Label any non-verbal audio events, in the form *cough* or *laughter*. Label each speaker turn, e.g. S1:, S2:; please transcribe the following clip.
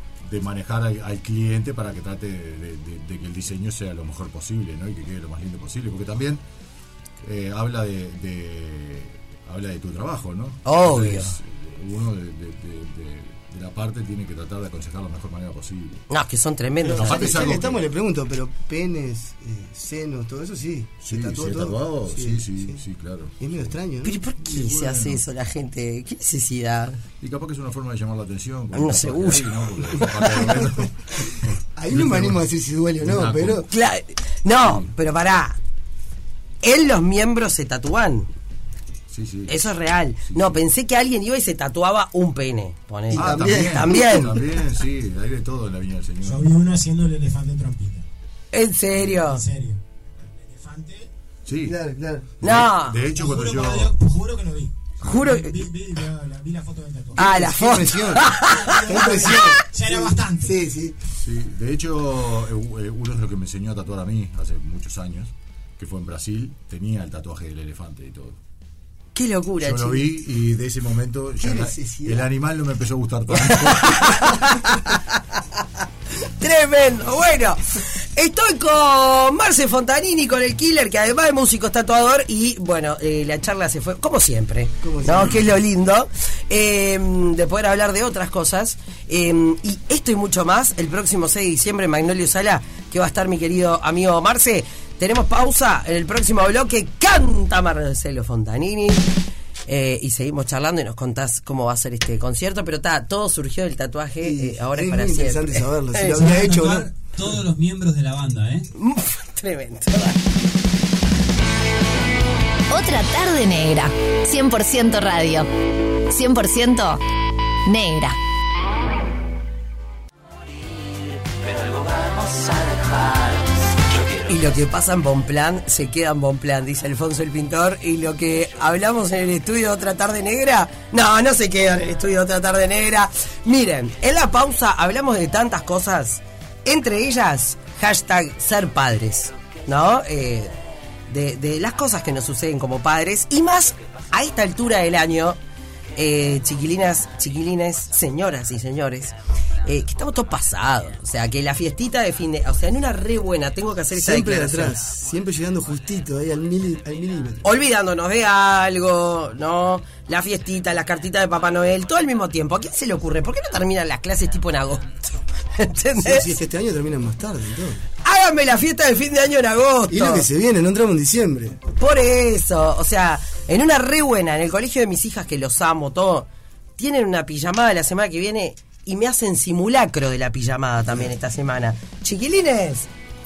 S1: de manejar al, al cliente para que trate de, de- de- de que el diseño sea lo mejor posible, ¿no? Y que quede lo más lindo posible, porque también eh, habla de, de- habla de tu trabajo, ¿no?
S2: Obvio.
S1: Entonces, uno de, de- de- de- de la parte tiene que tratar de aconsejar la mejor manera posible.
S2: No, es que son tremendos.
S1: Pero
S3: Ya
S1: aparte
S3: que-
S1: es
S3: ya que
S1: algo
S3: estamos,
S1: que-
S3: le pregunto, pero penes, eh, senos, todo eso sí.
S1: Sí,
S3: ¿Se tatuó
S1: sí,
S3: todo?
S1: tatuado, sí, sí, sí, claro.
S3: Es medio extraño, ¿no?
S2: ¿Pero por qué se hace eso la gente? ¿Qué necesidad?
S1: Y capaz que es una forma de llamar la
S2: No,
S1: atención. capaz que
S2: seguro.
S1: ahí, ¿no? Porque capaz que- bueno,
S3: Ahí no me animo a decir si duele o no,
S1: Una
S3: pero...
S2: Cla- no, pero pará. Él los miembros se tatúan.
S1: *laughs* sí, sí.
S2: Eso es real.
S1: Sí,
S2: No,
S1: sí.
S2: pensé que alguien iba y se tatuaba un pene. Ponele.
S1: Ah,
S3: también,
S2: también.
S1: *laughs* También, sí, hay de todo en la Viña del Señor.
S4: Yo vi uno haciendo el elefante en trompita.
S2: En serio.
S4: En serio. El elefante.
S1: Sí.
S3: Claro, claro.
S1: De-
S2: No.
S1: De, hecho,
S4: Te
S1: cuando
S4: juro
S1: yo.
S4: por Dios, te juro que lo vi.
S2: Juro
S4: Vi,
S2: que-
S4: vi- vi la, la- vi la foto del tatuaje. *laughs*
S2: Ah, la
S3: Qué
S2: foto.
S3: impresión.
S2: *laughs*
S3: Qué impresión.
S4: Ya era bastante.
S3: Sí, sí.
S1: Sí, de hecho, eh, u- eh, uno es lo que me enseñó a tatuar a mí hace muchos años, que fue en Brasil, tenía el tatuaje del elefante y todo.
S2: Qué locura,
S1: Yo lo
S2: chico.
S1: vi y de ese momento ya la-
S3: necesidad.
S1: el animal no me empezó a gustar tanto.
S2: Tremendo. Bueno, estoy con Marce Fontanini, con el Killer, que además es músico tatuador. Y bueno, eh, la charla se fue, como siempre.
S3: Como
S2: ¿no?
S3: siempre.
S2: Que es lo lindo eh, de poder hablar de otras cosas. Eh, y esto y mucho más el próximo 6 de diciembre en Magnolio Sala, que va a estar mi querido amigo Marce. Tenemos pausa en el próximo bloque. Canta Marcelo Fontanini. Eh, y seguimos charlando y nos contás cómo va a ser este concierto. Pero ta, todo surgió del tatuaje.
S3: Sí,
S2: eh, ahora
S3: es
S2: es para
S3: muy
S2: siempre.
S3: interesante saberlo, si lo
S2: Eso.
S3: había hecho,
S4: Tatuar-
S3: ¿no?
S5: todos los miembros de la banda, ¿eh?
S2: *laughs* Tremendo.
S6: Otra tarde negra. 100% radio. 100% negra.
S2: Y lo que pasa en Bonplan se queda en Bonplan, dice Alfonso el pintor. Y lo que hablamos en el estudio Otra Tarde Negra, no, no se queda en el estudio Otra Tarde Negra. Miren, en la pausa hablamos de tantas cosas, entre ellas, hashtag ser padres, ¿no? Eh, de, de las cosas que nos suceden como padres y más a esta altura del año, eh, chiquilinas, chiquilines, señoras y señores. eh, que estamos todos pasados, o sea, que la fiestita de fin de, o sea, en una re buena, tengo que hacer esa
S3: Siempre de
S2: declaración
S3: atrás, siempre llegando justito ahí al, mili- al milímetro.
S2: olvidándonos de algo, ¿no? La fiestita, las cartitas de Papá Noel, todo al mismo tiempo. ¿A quién se le ocurre? ¿Por qué no terminan las clases tipo en agosto? *laughs*
S3: Sí,
S2: ¿Entendés?
S3: sí, es que este año terminan más tarde y todo.
S2: Háganme la fiesta del fin de año en agosto.
S3: Y lo que se viene, no entramos en diciembre.
S2: Por eso, o sea, en una re buena, en el colegio de mis hijas, que los amo, todo, tienen una pijamada la semana que viene y me hacen simulacro de la pijamada también esta semana. Chiquilines,